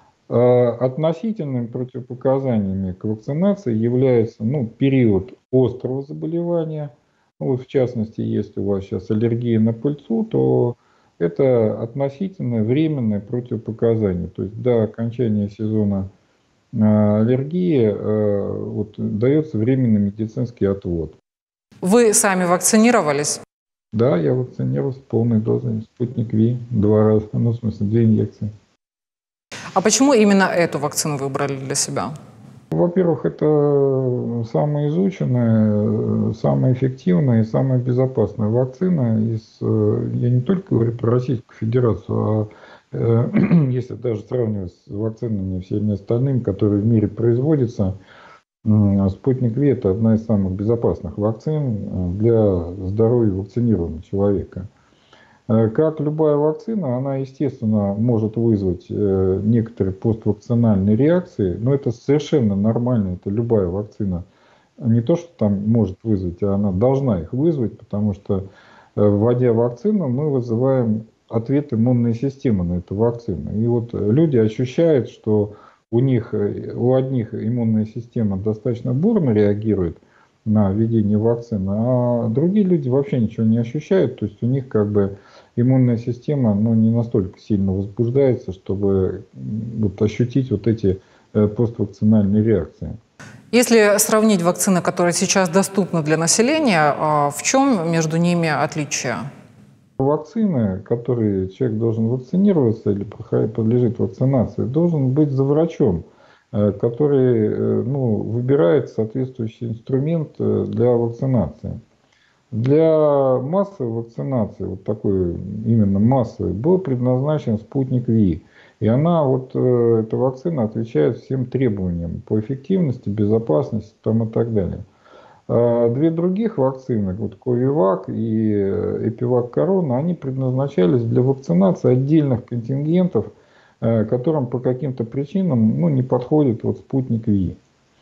А, относительными противопоказаниями к вакцинации является ну, период острого заболевания. Ну, вот в частности, если у вас сейчас аллергия на пыльцу, то это относительно временное противопоказание. То есть до окончания сезона а, аллергии а, вот, дается временный медицинский отвод. Вы сами вакцинировались? Да, я вакцинировался полной дозой. Спутник Ви два раза, ну, в смысле, две инъекции. А почему именно эту вакцину выбрали для себя? Во-первых, это самая изученная, самая эффективная и самая безопасная вакцина. Из, э, я не только говорю про Российскую Федерацию, а э, если даже сравнивать с вакцинами всеми остальными, которые в мире производятся, Спутник Ви – это одна из самых безопасных вакцин э, для здоровья вакцинированного человека. Э, как любая вакцина, она, естественно, может вызвать э, некоторые поствакцинальные реакции, но это совершенно нормально, это любая вакцина. Не то, что там может вызвать, а она должна их вызвать, потому что, вводя вакцину, мы вызываем ответ иммунной системы на эту вакцину. И вот люди ощущают, что у них, э, у одних иммунная система достаточно бурно реагирует на введение вакцины, а другие люди вообще ничего не ощущают, то есть у них как бы иммунная система ну, не настолько сильно возбуждается, чтобы вот, ощутить вот эти э, поствакцинальные реакции. Если сравнить вакцины, которые сейчас доступны для населения, а в чем между ними отличие? Вакцины, которые человек должен вакцинироваться или подлежит вакцинации, должен быть за врачом, э, который э, ну, выбирает соответствующий инструмент э, для вакцинации. Для массовой вакцинации, вот такой именно массовой, был предназначен спутник Ви. И она, вот эта вакцина отвечает всем требованиям по эффективности, безопасности там, и так далее. А две других вакцины, вот Ковивак и Эпивак Корона, они предназначались для вакцинации отдельных контингентов э, которым по каким-то причинам ну, не подходит вот спутник ВИ.